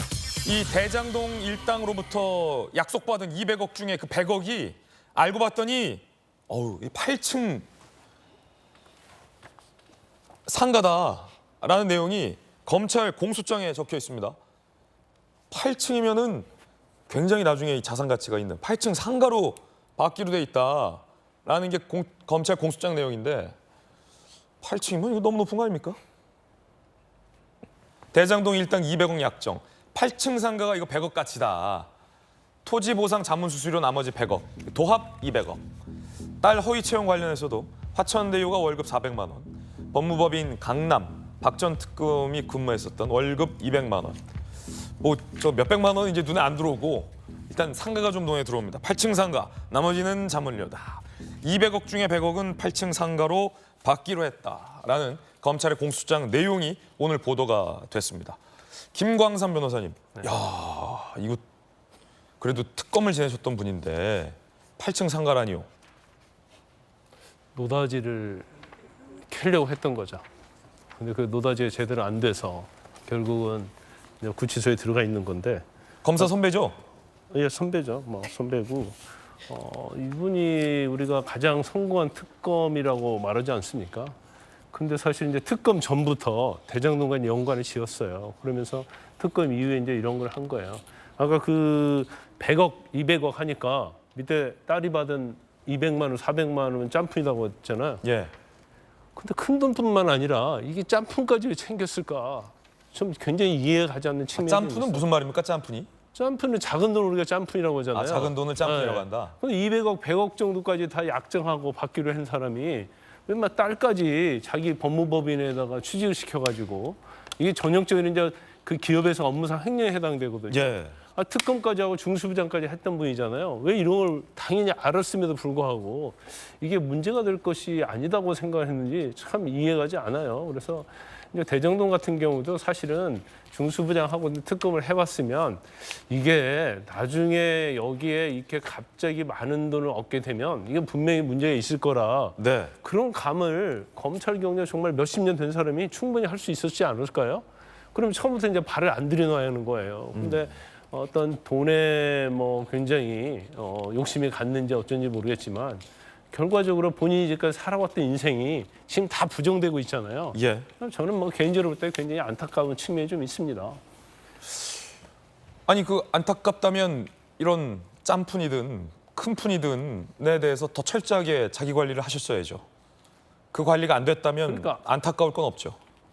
이 대장동 일당으로부터 약속받은 200억 중에 그 100억이 알고 봤더니 어우, 이 8층 상가다라는 내용이 검찰 공소장에 적혀 있습니다. 8층이면은 굉장히 나중에 이 자산 가치가 있는 8층 상가로 받기로 돼 있다라는 게 공- 검찰 공소장 내용인데 8층이면 이거 너무 높은 거 아닙니까? 대장동 일당 200억 약정 8층 상가가 이거 100억 가치다. 토지 보상 자문 수수료 나머지 100억 도합 200억 딸 허위 채용 관련해서도 화천대유가 월급 400만 원 법무법인 강남 박 전 특검이 근무했었던 월급 200만 원 뭐 저 몇백만 원 이제 눈에 안 들어오고 일단 상가가 좀 눈에 들어옵니다. 8층 상가, 나머지는 자문료다. 200억 중에 100억은 8층 상가로 받기로 했다라는 검찰의 공수장 내용이 오늘 보도가 됐습니다. 김광삼 변호사님, 야 이거 그래도 특검을 지내셨던 분인데 8층 상가라니요. 노다지를 캐려고 했던 거죠. 근데 그 노다지가 제대로 안 돼서 결국은 구치소에 들어가 있는 건데 검사 선배죠? 예 선배죠. 뭐 선배고 어, 이분이 우리가 가장 성공한 특검이라고 말하지 않습니까? 근데 사실 이제 특검 전부터 대장동과 연관을 지었어요. 그러면서 특검 이후에 이제 이런 걸 한 거예요. 아까 그 100억, 200억 하니까 밑에 딸이 받은 200만 원, 400만 원은 짬푼이라고 했잖아요. 예. 근데 큰 돈뿐만 아니라 이게 짬푼까지 왜 챙겼을까? 좀 굉장히 이해가 가지 않는 측면이 짬푼은 있어요. 무슨 말입니까? 짬푼이? 짬푼은 작은 돈을 우리가 짬푼이라고 하잖아요. 아 작은 돈을 짬푼이라고 네. 한다. 근데 200억, 100억 정도까지 다 약정하고 받기로 한 사람이 웬만 딸까지 자기 법무법인에다가 취직을 시켜가지고 이게 전형적인 이제 그 기업에서 업무상 횡령에 해당되거든요. 예. 아, 특검까지 하고 중수부장까지 했던 분이잖아요. 왜 이런 걸 당연히 알았음에도 불구하고 이게 문제가 될 것이 아니다고 생각했는지 참 이해가지 않아요. 그래서 이제 대정동 같은 경우도 사실은 중수부장하고 특검을 해봤으면 이게 나중에 여기에 이렇게 갑자기 많은 돈을 얻게 되면 이게 분명히 문제가 있을 거라 네. 그런 감을 검찰 경력 정말 몇십 년 된 사람이 충분히 할 수 있었지 않을까요? 그럼 처음부터 이제 발을 안 들여놔야 하는 거예요. 근데 어떤 돈에 뭐 굉장히 어, 욕심이 갔는지 어쩐지 모르겠지만 결과적으로 본인이 지금까지 살아왔던 인생이 지금 다 부정되고 있잖아요. 예. 저는 뭐 개인적으로 볼 때 굉장히 안타까운 측면이 좀 있습니다. 아니 그 안타깝다면 이런 짬푼이든 큰 푼이든 에 대해서 더 철저하게 자기 관리를 하셨어야죠. 그 관리가 안 됐다면 그러니까. 안타까울 건 없죠.